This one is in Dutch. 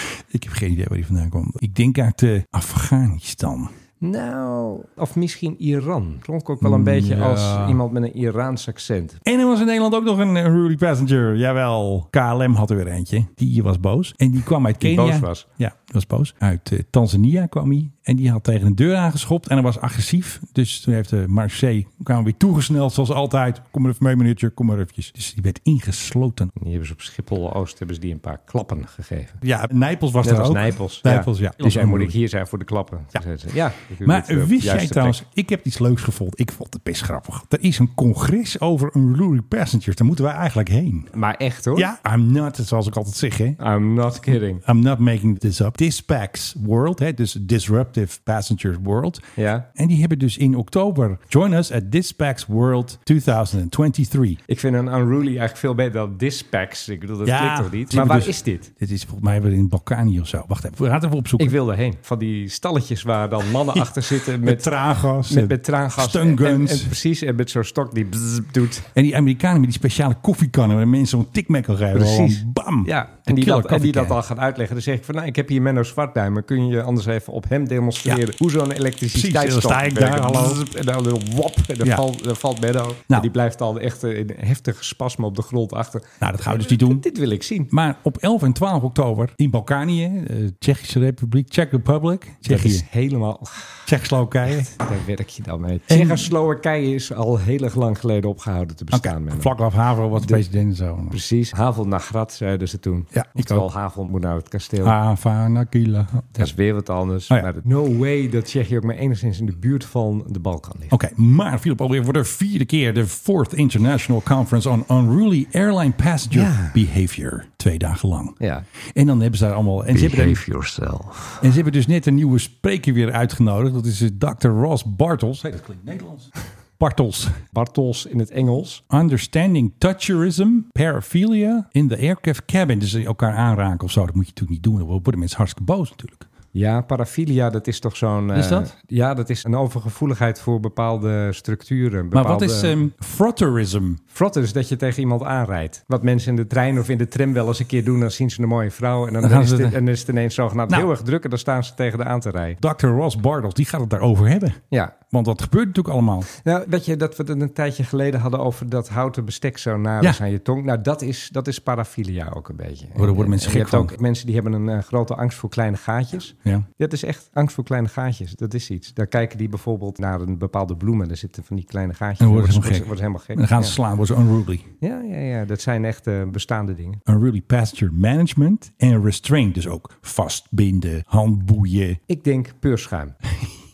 Ik heb geen idee waar die vandaan komt. Ik denk uit eh, Afghanistan. Nou, of misschien Iran. Klonk ook wel Mm, een beetje als iemand met een Iraans accent. En er was in Nederland ook nog een eh, Hurley Passenger. Jawel. KLM had er weer eentje. Die was boos. En die kwam uit Die Kenia. boos was. Ja, die was boos. Uit eh, Tanzania kwam hij. En die had tegen een deur aangeschopt. En hij was agressief. Dus toen heeft de Marseille... kwamen weer toegesneld zoals altijd. Kom maar even mee meneertje. Kom maar eventjes. Dus die werd ingesloten. Die hebben ze op Schiphol Oost hebben ze die een paar klappen gegeven. Ja, Nijpels was Net er als ook. Nijpels. Nijpels, ja. Die zei, moet ik hier zijn voor de klappen? Ja. ja ik doe dit, eh, Maar op de wist juiste jij plek. trouwens, ik heb iets leuks gevonden. Ik vond het best grappig. Er is een congres over een Luri Passengers. Daar moeten wij eigenlijk heen. Maar echt hoor. Ja, I'm not, zoals ik altijd zeg. Hè. I'm not kidding. I'm not making this up. Dispac's World, hè, dus Disruptive Passengers World. Ja. En die hebben dus in oktober... Join us at Dispac's World 2023. Ik vind een unruly eigenlijk veel beter dan dispacks. Ik bedoel, dat klinkt toch niet? zie Maar je waar dus- is dit? Dit is volgens mij weer in Balkanië of zo. Wacht even, we gaan het even opzoeken. Ik wil erheen. Van die stalletjes waar dan mannen achter zitten met, met traangas. Met, met traangas. Stun En, en, guns. en precies, en met zo'n stok die bzzz doet. En die Amerikanen met die speciale koffiekannen waar mensen zo'n tikmek kan geven. Precies. Gewoon Bam. Ja, Hm. Een en die, killer dat, en die dat koffiekijn. al gaat uitleggen. Dan zeg ik van, nou, ik heb hier Menno Zwart bij me. Kun je anders even op hem demonstreren hoe zo'n elektriciteitsstok Precies, dan sta ik daar, werkt? hallo. Bzzz, En dan weer wop, en dan, Ja. Nou. valt, dan valt Menno. En die blijft dan echt eh, in heftige spasmen op de grond achter. Nou, dat gaan we dus niet doen. Dit wil ik zien. Maar op 11 en 12 oktober in Balkanië, eh, Tsjechische Republiek, Czech Republic, Dat is Tsjechië, helemaal... Tsjechoslowakije. Daar werk je dan mee. Tsjechoslowakije is al heel erg lang geleden opgehouden te bestaan. Oké, Menno. Vlaclav Havel was de president en zo. Precies. Havel Nagrat zeiden ze toen. Ja, ik Oftewel, ook. Havel moet naar het kasteel. Havanakila. Oké, Dat is weer wat anders. Oh ja. maar dat- no way dat Tsjechië ook maar enigszins in de buurt van de Balkan Oh. ligt. maar Philip alweer voor de vierde keer de Fourth International Conference on Unruly Airline Passenger Ja. Behavior. Twee dagen lang. Ja. En dan hebben ze daar allemaal... En ze hebben daar- yourself. En ze hebben dus net een nieuwe spreker weer uitgenodigd. Dat is eh, Dr. Ross Bartels. Hey, dat klinkt Nederlands. Bartels. Bartels in het Engels. Understanding toucherism, eh, paraphilia in the aircraft cabin. Dus elkaar aanraken of zo. Dat moet je natuurlijk niet doen. Dan worden mensen hartstikke boos natuurlijk. Ja, parafilia, dat is toch zo'n... Is eh, dat? Ja, dat is een overgevoeligheid voor bepaalde structuren. Maar Bepaalde... wat is ehm frotterism? Frotten is dat je tegen iemand aanrijdt. Wat mensen in de trein of in de tram wel eens een keer doen, dan zien ze een mooie vrouw. En dan, Dan gaan is, ze het, de- en is het ineens zogenaamd Nou. heel erg druk en dan staan ze tegen de aan te rijden. Dr. Ross Bartels, die gaat het daarover hebben. Ja. Want dat gebeurt natuurlijk allemaal. Nou, weet je dat we het een tijdje geleden hadden over dat houten bestek zo naar Ja. is aan je tong? Nou, dat is, dat is parafilia ook een beetje. daar worden mensen En je gek hebt van. ook Oh, mensen die hebben een eh, grote angst voor kleine gaatjes. Ja. Dat is echt angst voor kleine gaatjes. Dat is iets. Daar kijken die bijvoorbeeld naar een bepaalde bloem en er zitten van die kleine gaatjes. En dan worden ze helemaal gek. Wordt helemaal gek. En dan gaan ze Ja. slaan, worden ze unruly. Ja, ja, ja, dat zijn echt eh, bestaande dingen. Unruly pasture management en restraint. Dus ook vastbinden, handboeien, Ik denk peurschuim.